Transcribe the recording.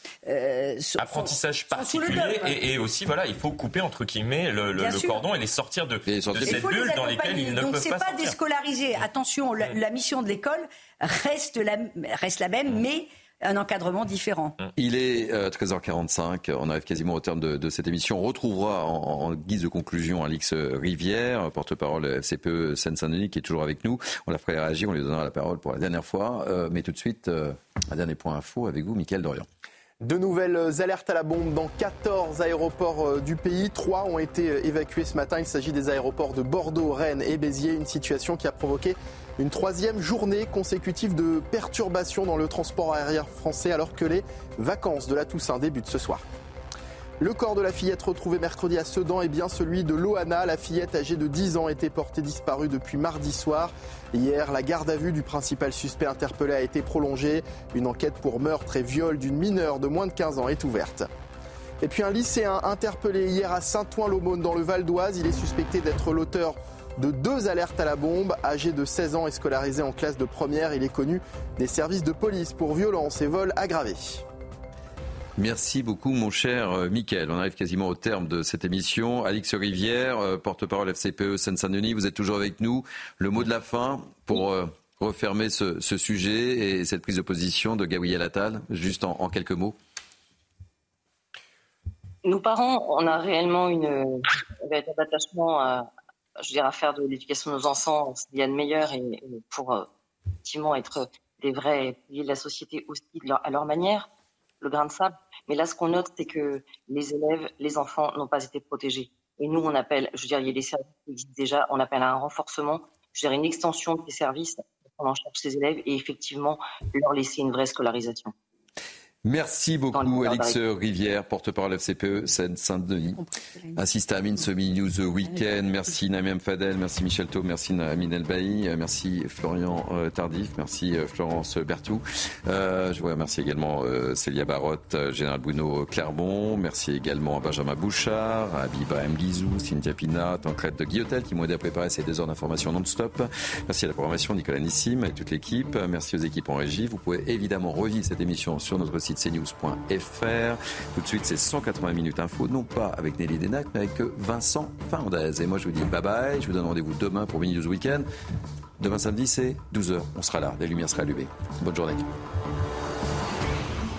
apprentissage particulier et, aussi voilà il faut couper entre guillemets le, le, cordon et les sortir de, de cette bulle dans laquelle ils ne Donc, peuvent pas, pas déscolariser. Attention, la, mm. mission de l'école reste la, reste la même, mm. mais un encadrement différent. Mm. Il est 13h45, euh, on arrive quasiment au terme de, cette émission. On retrouvera en, guise de conclusion Alix Rivière, porte-parole FCPE Seine-Saint-Denis, qui est toujours avec nous. On la ferait réagir, on lui donnera la parole pour la dernière fois. Euh, mais tout de suite, un dernier point info avec vous, Mickaël Dorian. De nouvelles alertes à la bombe dans 14 aéroports euh, du pays. Trois ont été euh, évacués ce matin. Il s'agit des aéroports de Bordeaux, Rennes et Béziers. Une situation qui a provoqué une troisième journée consécutive de perturbations dans le transport aérien français alors que les vacances de la Toussaint débutent ce soir. Le corps de la fillette retrouvée mercredi à Sedan est bien celui de Loana. La fillette âgée de 10 ans était portée disparue depuis mardi soir. Hier, la garde à vue du principal suspect interpellé a été prolongée. Une enquête pour meurtre et viol d'une mineure de moins de 15 ans est ouverte. Et puis un lycéen interpellé hier à Saint-Ouen-l'Aumône dans le Val d'Oise. Il est suspecté d'être l'auteur de deux alertes à la bombe. Âgé de 16 ans et scolarisé en classe de première, il est connu des services de police pour violence et vol aggravés. Merci beaucoup, mon cher euh, Mickaël. On arrive quasiment au terme de cette émission. Alix Rivière, euh, porte-parole FCPE Seine-Saint-Denis, vous êtes toujours avec nous. Le mot de la fin pour euh, refermer ce, sujet et cette prise de position de Gabriel Attal, juste en, quelques mots. Nous, parents, on a réellement une, un véritable attachement à, je à faire de l'éducation de nos enfants il y a de meilleur et, pour effectivement être des vrais piliers de la société aussi à leur manière le grain de sable. Mais là, ce qu'on note, c'est que les élèves, les enfants n'ont pas été protégés. Et nous, on appelle, je veux dire, il y a des services qui existent déjà, on appelle à un renforcement, je veux dire, une extension des services pour en charge ces élèves et effectivement leur laisser une vraie scolarisation. Merci beaucoup, Alix Rivière, porte-parole FCPE Seine-Saint-Denis. Assiste à Amine Semi News Weekend. Merci Namiem Fadel, merci Michel Thau, merci Amine Elbaï, merci Florian euh, Tardif, merci euh, Florence Bertou. Euh, je vous remercie également Célia Barotte, Général Bouno Clermont. Merci également à Benjamin Bouchard, à Biba M. Guizou, Cynthia Pina, Tancrète de Guillotel qui m'ont aidé à préparer ces deux heures d'information non-stop. Merci à la programmation Nicolas Nissim et toute l'équipe. Merci aux équipes en régie. Vous pouvez évidemment revivre cette émission sur notre site cnews.fr. Tout de suite, c'est 180 minutes info, non pas avec Nelly Denac, mais avec Vincent Fernandez. Et moi, je vous dis bye bye. Je vous donne rendez-vous demain pour Mini News Weekend. Demain samedi, c'est 12h. On sera là. Les lumières seront allumées. Bonne journée.